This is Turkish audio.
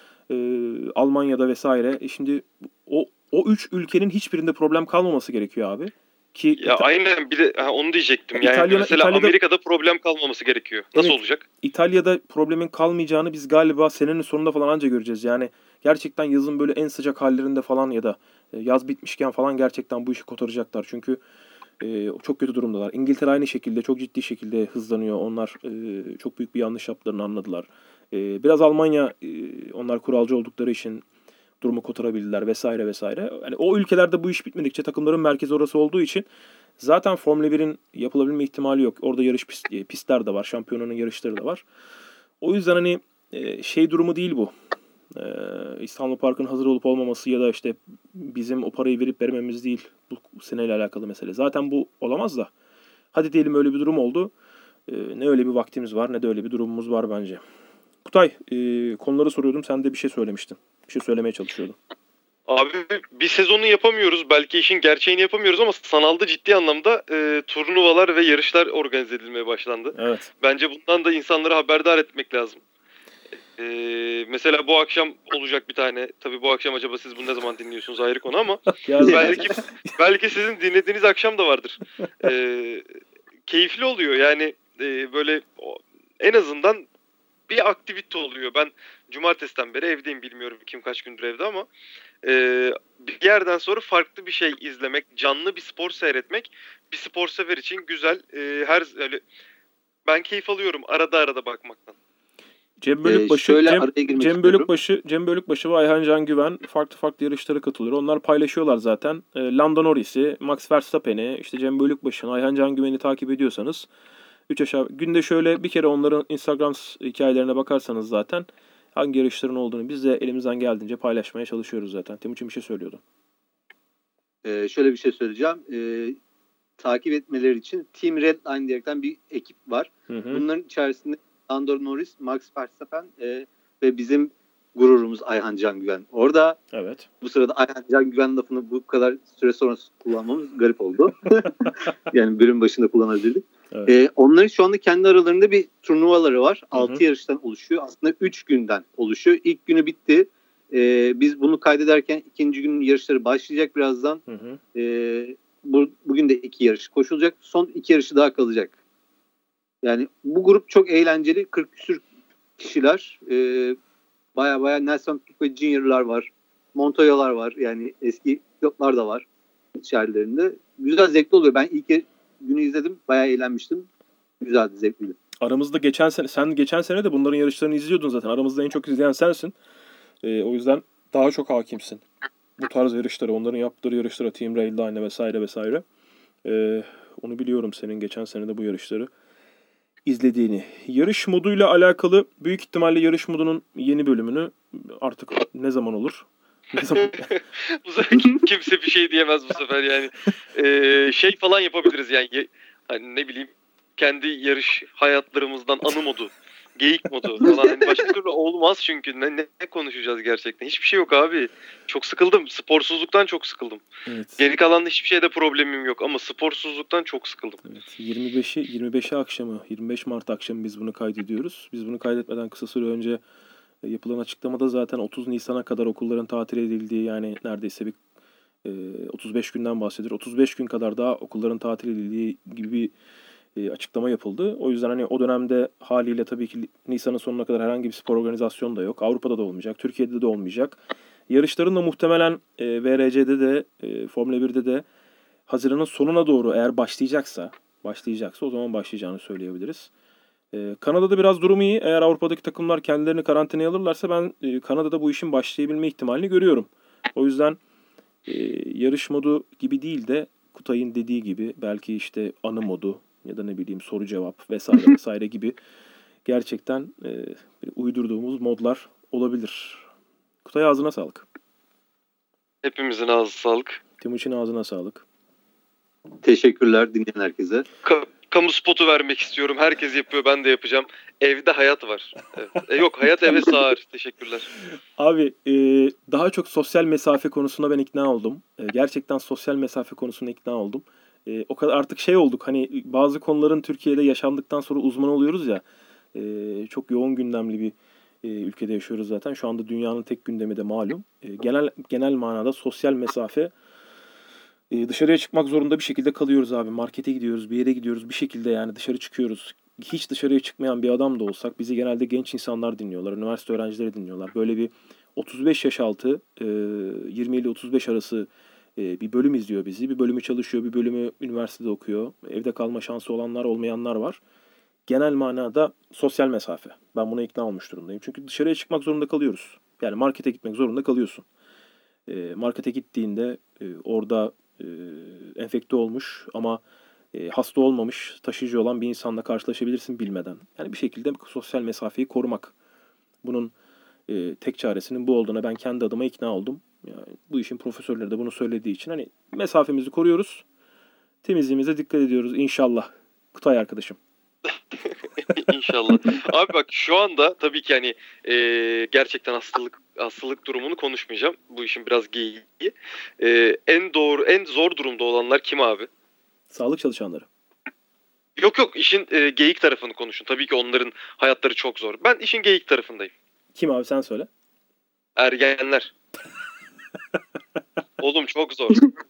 e, Almanya'da vesaire. E şimdi o o üç ülkenin hiçbirinde problem kalmaması gerekiyor abi. Ki ya İta- aynen bir de ha, onu diyecektim. Yani İtalya'da, mesela İtalya'da, Amerika'da problem kalmaması gerekiyor. Nasıl evet, olacak? İtalya'da problemin kalmayacağını biz galiba senenin sonunda falan anca göreceğiz. Yani gerçekten yazın böyle en sıcak hallerinde falan ya da e, yaz bitmişken falan gerçekten bu işi kotaracaklar. Çünkü e, çok kötü durumdalar. İngiltere aynı şekilde çok ciddi şekilde hızlanıyor. Onlar e, çok büyük bir yanlış yaptıklarını anladılar. E, biraz Almanya e, onlar kuralcı oldukları için durumu kotarabildiler vesaire vesaire. Yani o ülkelerde bu iş bitmedikçe takımların merkezi orası olduğu için zaten Formula 1'in yapılabilme ihtimali yok. Orada yarış pist, e, pistler de var. Şampiyonanın yarışları da var. O yüzden hani e, şey durumu değil bu. Ee, İstanbul Park'ın hazır olup olmaması ya da işte bizim o parayı verip vermemiz değil bu seneyle alakalı mesele. Zaten bu olamaz da. Hadi diyelim öyle bir durum oldu. Ne öyle bir vaktimiz var ne de öyle bir durumumuz var bence. Kutay e, konuları soruyordum sen de bir şey söylemiştin. Şey söylemeye çalışıyordum. Abi bir sezonu yapamıyoruz. Belki işin gerçeğini yapamıyoruz ama sanalda ciddi anlamda e, turnuvalar ve yarışlar organize edilmeye başlandı. Evet. Bence bundan da insanları haberdar etmek lazım. E, mesela bu akşam olacak bir tane. Tabii bu akşam acaba siz bunu ne zaman dinliyorsunuz ayrı konu ama belki belki sizin dinlediğiniz akşam da vardır. E, keyifli oluyor yani e, böyle en azından bir aktivite oluyor. Ben cumartesiden beri evdeyim bilmiyorum kim kaç gündür evde ama e, bir yerden sonra farklı bir şey izlemek, canlı bir spor seyretmek bir spor sever için güzel. E, her öyle ben keyif alıyorum arada arada bakmaktan. Cem Bölükbaşı, ee, Cem, Cem Bölükbaşı, Cem Bölükbaşı ve Ayhan Can Güven farklı farklı yarışlara katılıyor. Onlar paylaşıyorlar zaten. E, Lando Norris'i, Max Verstappen'i, işte Cem Bölükbaşı'nı, Ayhan Can Güven'i takip ediyorsanız 3 aşağı günde şöyle bir kere onların Instagram hikayelerine bakarsanız zaten hangi yarışların olduğunu biz de elimizden geldiğince paylaşmaya çalışıyoruz zaten. Timuçin bir şey söylüyordu. Ee, şöyle bir şey söyleyeceğim. Ee, takip etmeleri için Team Redline diyerekten bir ekip var. Hı hı. Bunların içerisinde Andor Norris, Max Verstappen e, ve bizim gururumuz Ayhan Can Güven. Orada evet. bu sırada Ayhan Can Güven lafını bu kadar süre sonra kullanmamız garip oldu. yani bölüm başında kullanabilirdik. Evet. E, onların şu anda kendi aralarında bir turnuvaları var. Hı-hı. 6 yarıştan oluşuyor. Aslında 3 günden oluşuyor. İlk günü bitti. E, biz bunu kaydederken ikinci günün yarışları başlayacak birazdan. E, bu, bugün de iki yarış koşulacak. Son iki yarışı daha kalacak. Yani bu grup çok eğlenceli. 40 küsür kişiler. E, baya baya Nelson Piquet Junior'lar var. Montoya'lar var. Yani eski pilotlar da var içerilerinde. Güzel zevkli oluyor. Ben ilk günü izledim. Bayağı eğlenmiştim. Güzeldi, zevkliydi. Aramızda geçen sene, sen geçen sene de bunların yarışlarını izliyordun zaten. Aramızda en çok izleyen sensin. Ee, o yüzden daha çok hakimsin. Bu tarz yarışları, onların yaptığı yarışlara, Team Railline vesaire vesaire. Ee, onu biliyorum senin geçen sene de bu yarışları izlediğini. Yarış moduyla alakalı büyük ihtimalle yarış modunun yeni bölümünü artık ne zaman olur? Bu sefer kimse bir şey diyemez bu sefer yani. Ee, şey falan yapabiliriz yani. hani ne bileyim kendi yarış hayatlarımızdan anı modu geyik modu falan. Hani başka türlü olmaz çünkü. Ne, ne konuşacağız gerçekten? Hiçbir şey yok abi. Çok sıkıldım. Sporsuzluktan çok sıkıldım. Evet. Geri kalan hiçbir şeyde problemim yok ama sporsuzluktan çok sıkıldım. Evet. 25'i 25'i akşamı 25 Mart akşamı biz bunu kaydediyoruz. Biz bunu kaydetmeden kısa süre önce yapılan açıklamada zaten 30 Nisan'a kadar okulların tatil edildiği yani neredeyse bir e, 35 günden bahsediyor. 35 gün kadar daha okulların tatil edildiği gibi bir e, açıklama yapıldı. O yüzden hani o dönemde haliyle tabii ki Nisan'ın sonuna kadar herhangi bir spor organizasyonu da yok. Avrupa'da da olmayacak, Türkiye'de de olmayacak. Yarışların da muhtemelen e, VRC'de de, e, Formula 1'de de Haziran'ın sonuna doğru eğer başlayacaksa, başlayacaksa o zaman başlayacağını söyleyebiliriz. E, Kanada'da biraz durum iyi. Eğer Avrupa'daki takımlar kendilerini karantinaya alırlarsa ben e, Kanada'da bu işin başlayabilme ihtimalini görüyorum. O yüzden e, yarış modu gibi değil de Kutay'ın dediği gibi belki işte anı modu ya da ne bileyim soru cevap vesaire vesaire gibi gerçekten e, uydurduğumuz modlar olabilir. Kutay ağzına sağlık. Hepimizin ağzı sağlık. Timuçin ağzına sağlık. Teşekkürler dinleyen herkese. Ka- kamu spotu vermek istiyorum. Herkes yapıyor, ben de yapacağım. Evde hayat var. Evet. E, yok, hayat eve sığar. Teşekkürler. Abi e, daha çok sosyal mesafe konusunda ben ikna oldum. E, gerçekten sosyal mesafe konusunda ikna oldum. E, o kadar artık şey olduk hani bazı konuların Türkiye'de yaşandıktan sonra uzman oluyoruz ya. E, çok yoğun gündemli bir e, ülkede yaşıyoruz zaten. Şu anda dünyanın tek gündemi de malum. E, genel genel manada sosyal mesafe e, dışarıya çıkmak zorunda bir şekilde kalıyoruz abi. Markete gidiyoruz, bir yere gidiyoruz. Bir şekilde yani dışarı çıkıyoruz. Hiç dışarıya çıkmayan bir adam da olsak bizi genelde genç insanlar dinliyorlar. Üniversite öğrencileri dinliyorlar. Böyle bir 35 yaş altı, e, 20 ile 35 arası e, bir bölüm izliyor bizi. Bir bölümü çalışıyor, bir bölümü üniversitede okuyor. Evde kalma şansı olanlar, olmayanlar var. Genel manada sosyal mesafe. Ben buna ikna olmuş durumdayım. Çünkü dışarıya çıkmak zorunda kalıyoruz. Yani markete gitmek zorunda kalıyorsun. E, markete gittiğinde e, orada e, enfekte olmuş ama e, hasta olmamış, taşıyıcı olan bir insanla karşılaşabilirsin bilmeden. Yani bir şekilde sosyal mesafeyi korumak. Bunun e, tek çaresinin bu olduğuna ben kendi adıma ikna oldum. Yani bu işin profesörleri de bunu söylediği için hani mesafemizi koruyoruz. Temizliğimize dikkat ediyoruz inşallah. Kutay arkadaşım. İnşallah. Abi bak şu anda tabii ki hani e, gerçekten hastalık hastalık durumunu konuşmayacağım. Bu işin biraz geyiği. E, en doğru en zor durumda olanlar kim abi? Sağlık çalışanları. Yok yok işin e, geyik tarafını konuşun. Tabii ki onların hayatları çok zor. Ben işin geyik tarafındayım. Kim abi sen söyle. Ergenler. Oğlum çok zor.